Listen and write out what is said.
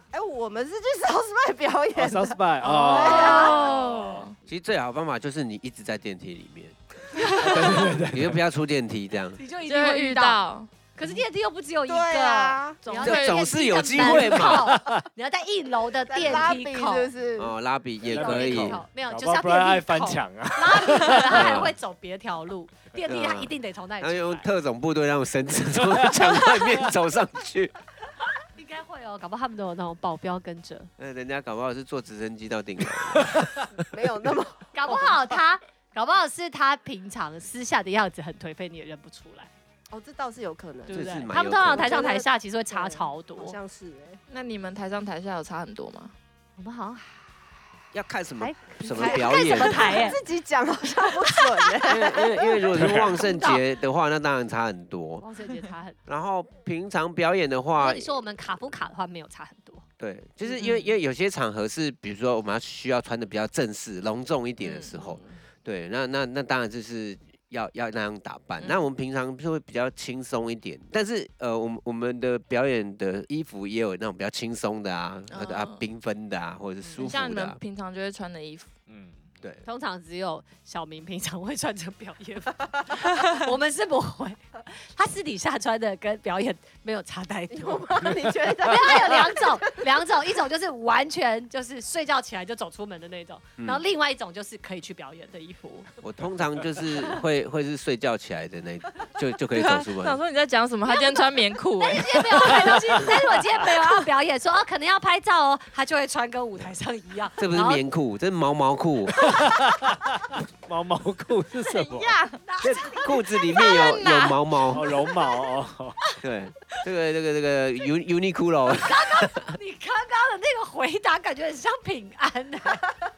哎、我们是去 South by 表演的 South 哦 by 哦 哦，其实最好的方法就是你一直在电梯里面，你就不要出电梯这样， 你就一就会遇，到，可是电梯又不只有一个，对啊，总你要会在总电是梯有的机门会嘛口。 你要在一楼的在电拉梯比口，是不是？哦，拉比也拉比可以，嗯口口没有，搞就是不好要不然电爱梯翻口，墙啊。拉比可能 他还会走别条路，电梯他一定得从那然后里出用来，特种部队让绳子从墙外面走上去。 应该会哦，搞不好他们都有那种保镖跟着，那人家搞不好是坐直升机到顶楼，没有那么搞不好他，搞不好是他平常私下的样子很颓废，你也认不出来，哦，这倒是有可能，对不这对是？蛮他们有通可常能台上的台下其实会差对超好多，像是哎、那你们台上台下有差很多吗？我们好像要看什么还什么还表看演什么台哎，自己讲好像不准 哎、因为因为因为如果是万圣节的话，那当然差很多。汪圣杰差很。然后平常表演的如话 果你，说我们卡夫卡的话，没有差很多。对，嗯就是因为因为有些场合是，比如说我们要需要穿的比较正式、隆重一点的时候，对，那那那当然就是要要那样打扮。嗯那我们平常就会比较轻松一点，但是呃，我们我们的表演的衣服也有那种比较轻松的啊，或者啊哦缤纷的啊，或者是嗯，舒像服你的们啊。平常就会穿的衣服，嗯，对，通常只有小明平常会穿着表演服， 我们是不会。他私底下穿的跟表演没有差 太多。你觉得？没有，他有两种，两种，一种就是完全就是睡觉起来就走出门的那种，嗯然后另外一种就是可以去表演的衣服。我通常 就是会会是睡觉起来的那，就就可以走出啊想门。说你在讲什么？他今天穿棉裤、但哎是今天没有要拍东西，但是我今天没有要表演，说哦可能要拍照哦，他就会穿跟舞台上一样。 这不是然后棉裤，这是毛毛 裤，毛毛裤是什么？这裤子里面有有毛毛。 哦，绒毛哦，对，这个这个这 个 U Uniqlo 你刚刚的那个回答感觉很像平安的、